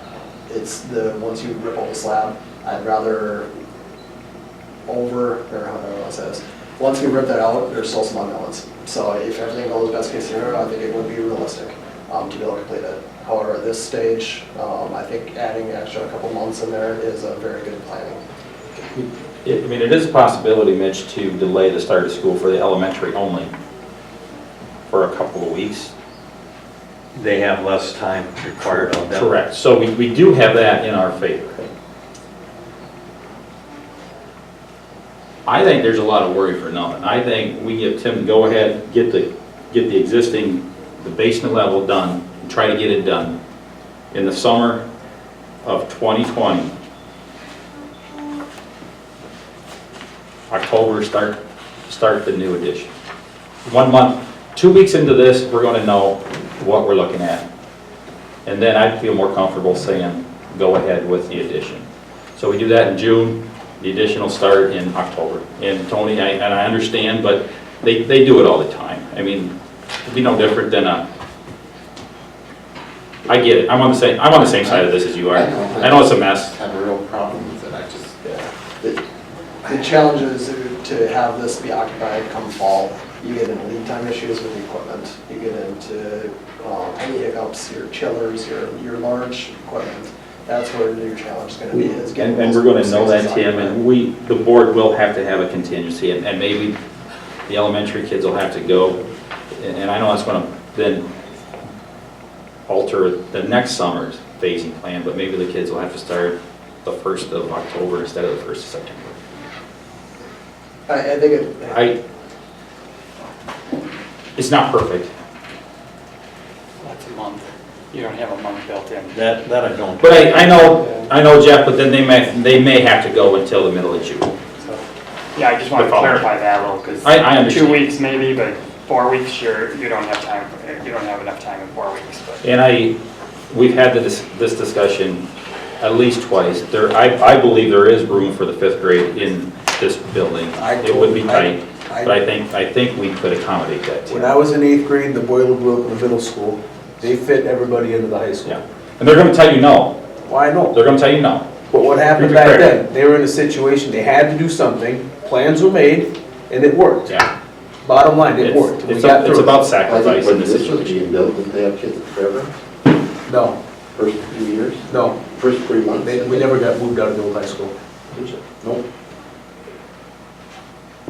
it's the, once you rip up the slab, I'd rather over, or however I want to say this, once we rip that out, there's still some unknowns. So if everything goes best case scenario, I think it would be realistic, um, to be able to complete it. However, at this stage, um, I think adding extra a couple months in there is a very good planning. It- I mean, it is a possibility, Mitch, to delay the start of school for the elementary only for a couple of weeks. They have less time required of them. Correct, so we, we do have that in our favor. I think there's a lot of worry for nothing. I think we give Tim, the go ahead, get the, get the existing, the basement level done, and try to get it done in the summer of 2020. October, start, start the new edition. One month, two weeks into this, we're gonna know what we're looking at. And then I'd feel more comfortable saying, go ahead with the addition. So we do that in June, the addition will start in October. And Tony, I- and I understand, but they, they do it all the time. I mean, it'd be no different than a, I get it, I'm on the same, I'm on the same side of this as you are. I know. I know it's a mess. have a real problem with it, I just, The the challenge is to have this be occupied come fall. You get into lead time issues with the equipment. You get into um, any hiccups, your chillers, your, your large equipment. That's where your challenge is going to be, is getting. And, and we're gonna know that, Tim, and we, the board will have to have a contingency, and, and maybe the elementary kids will have to go, and, and I know that's gonna then alter the next summer's phasing plan, but maybe the kids will have to start the first of October instead of the first of September. I, I think it. I, it's not perfect, That's a month. You don't have a month built in. That, that I don't. but I, I know, I know Jeff, but then they may, they may have to go until the middle of June. So, Yeah, I just want to The following. clarify that a little, because. I- I understand. Two weeks maybe, but four weeks, you're, you don't have time, you don't have enough time in four weeks, but. And I, we've had this, this discussion at least twice. There, I, I believe there is room for the fifth grade in this building. I It would be told- I- tight, I- but I think, I think we could accommodate that When too. I was in eighth grade, the boiler blew up in the middle school. They fit everybody into the high school. Yeah. And they're gonna tell you no. Well, I know, They're gonna tell you no. but what happened Be back prepared. then, they were in a situation, they had to do something, plans were made, and it worked. Yeah. Bottom line, it worked. It's, We it's got a- it's through about I it. think sacrifice in when this this was situation. being built, did they have kids forever, No, first few years, no, first three months? they, we never got moved out of the old high school. Did you? Nope.